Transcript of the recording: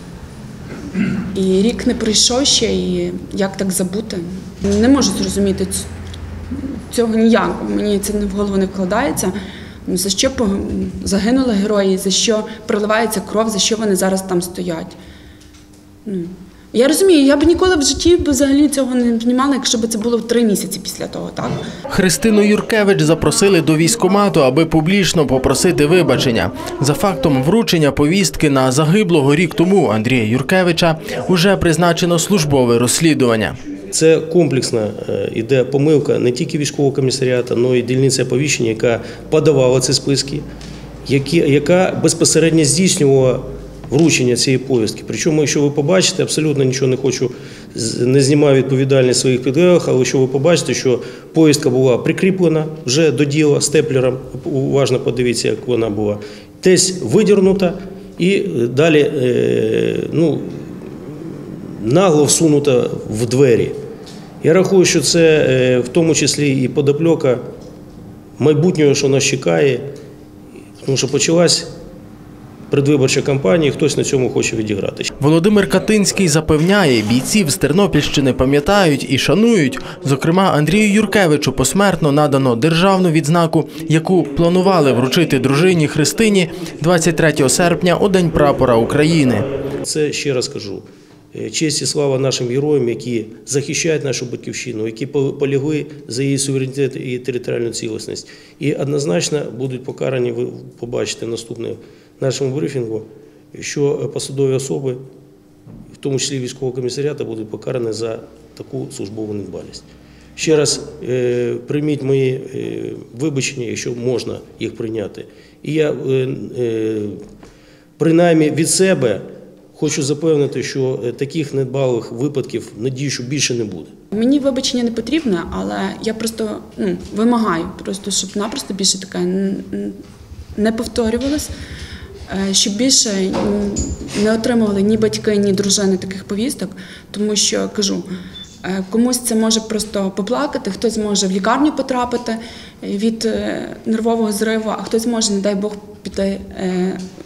І рік не пройшов ще, і як так забути? Не можу зрозуміти цього ніяк. Мені це в голову не вкладається. За що загинули герої, за що проливається кров, за що вони зараз там стоять. Ну, я розумію, я б ніколи в житті б взагалі цього не знімала, якщо б це було три місяці після того, так? Христину Юркевич запросили до військкомату, аби публічно попросити вибачення. За фактом вручення повістки на загиблого рік тому Андрія Юркевича уже призначено службове розслідування. Це комплексна е, іде помилка не тільки військового комісаріату, але й дільниця оповіщення, яка подавала ці списки, які, яка безпосередньо здійснювала вручення цієї повістки. Причому, якщо ви побачите, абсолютно нічого не хочу, не знімаю відповідальність своїх підлеглих, але якщо ви побачите, що повістка була прикріплена вже до діла степлером, уважно подивіться, як вона була, десь видірнута і далі е, ну, нагло всунута в двері. Я рахую, що це е, в тому числі і подопльока майбутнього, що нас чекає, тому що почалась предвиборча кампанія, хтось на цьому хоче відіграти. Володимир Катинський запевняє, бійців з Тернопільщини пам'ятають і шанують. Зокрема, Андрію Юркевичу посмертно надано державну відзнаку, яку планували вручити дружині Христині 23 серпня у День прапора України. Це ще раз кажу. е, Честь і слава нашим героям, які захищають нашу батьківщину, які по- полягли за її суверенітет і територіальну цілісність. І однозначно будуть покарані, ви побачите наступне нашому брифінгу, що е, посадові особи, в тому числі військового комісаріату, будуть покарані за таку службову недбалість. Ще раз е, прийміть мої е, вибачення, якщо можна їх прийняти. І я принаймні від себе хочу запевнити, що таких недбалих випадків надію, що більше не буде. Мені вибачення не потрібне, але я просто ну, вимагаю, просто, щоб напросто більше таке не повторювалось, щоб більше не отримували ні батьки, ні дружини таких повісток, тому що кажу. е, Комусь це може просто поплакати, хтось може в лікарню потрапити від е, нервового зриву, а хтось може, не дай Бог, піти е,